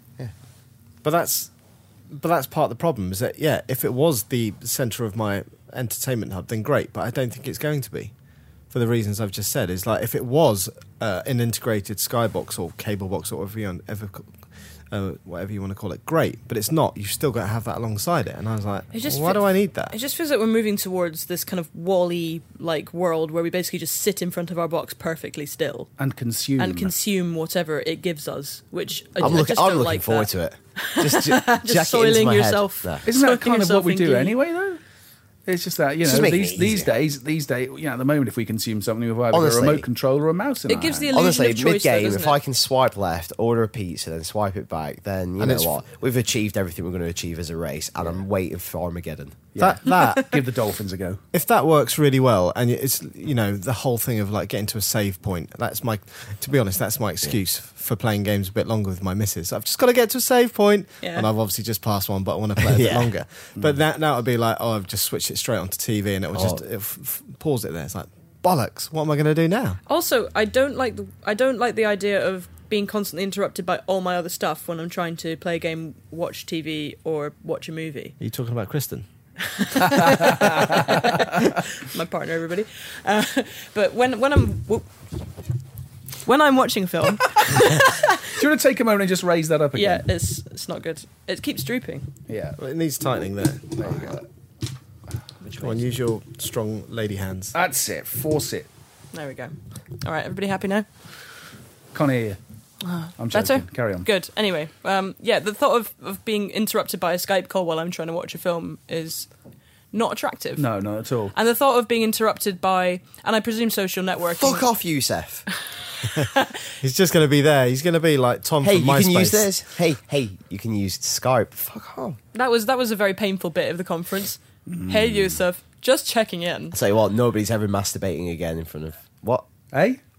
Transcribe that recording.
it? But that's but that's part of the problem is that yeah, if it was the center of my entertainment hub, then great. But I don't think it's going to be for the reasons I've just said. It's like if it was uh, an integrated skybox or cable box or whatever you want, ever, ca- uh, whatever you want to call it, great. But it's not. You've still got to have that alongside it. And I was like, It just why fe- do I need that? It just feels like we're moving towards this kind of Wally like world where we basically just sit in front of our box perfectly still And consume. and consume whatever it gives us, which I, Hmm. I'm, I looking just I'm don't looking like forward that. to it. Just, ju- jack it into soiling my head. yourself. No. Isn't that Soaking kind of what we do yourself in anyway, though? It's just that you Just know making these it these easier. days these days you know at the moment if we consume something we've either Honestly. got a remote control or a mouse in It our gives the hand. illusion Honestly, of choice, though, mid-game, doesn't if it? I can swipe left, order a pizza, then swipe it back, then you And know it's- what? We've achieved everything we're going to achieve as a race, and I'm waiting for Armageddon. That that give the dolphins a go. if that works really well and it's you know the whole thing of like getting to a save point that's my to be honest that's my excuse for playing games a bit longer with my missus i've just got to get to a save point Yeah. and i've obviously just passed one but i want to play a bit Yeah. Mm. longer but that now would be like oh i've just switched it straight onto tv and it will just Oh. it f- f- pause it there it's like bollocks what am i going to do now Also, I don't like the I don't like the idea of being constantly interrupted by all my other stuff when I'm trying to play a game, watch TV, or watch a movie. are you talking about kristen my partner, everybody. Uh, but when when I'm whoop. when I'm watching a film, Do you want to take a moment and just raise that up yeah, again? it's it's not good. It keeps drooping. Yeah. well, it needs tightening there, there you go. Come on, use your strong lady hands. That's it. Force it. There we go. All right, everybody happy now? Can't hear you. I'm joking. Ah, Better. Carry on. Good. Anyway, um, yeah, the thought of, of being interrupted by a Skype call while I'm trying to watch a film is not attractive. No, not at all. And the thought of being interrupted by, and I presume social networking. Fuck off, Yousef. He's just going to be there. He's going to be like Tom Hey, from you MySpace. can use this. Hey, hey, you can use Skype. Fuck off. That was that was a very painful bit of the conference. Hey, Yusuf, just checking in I'll tell you what, nobody's ever masturbating again in front of what? Eh?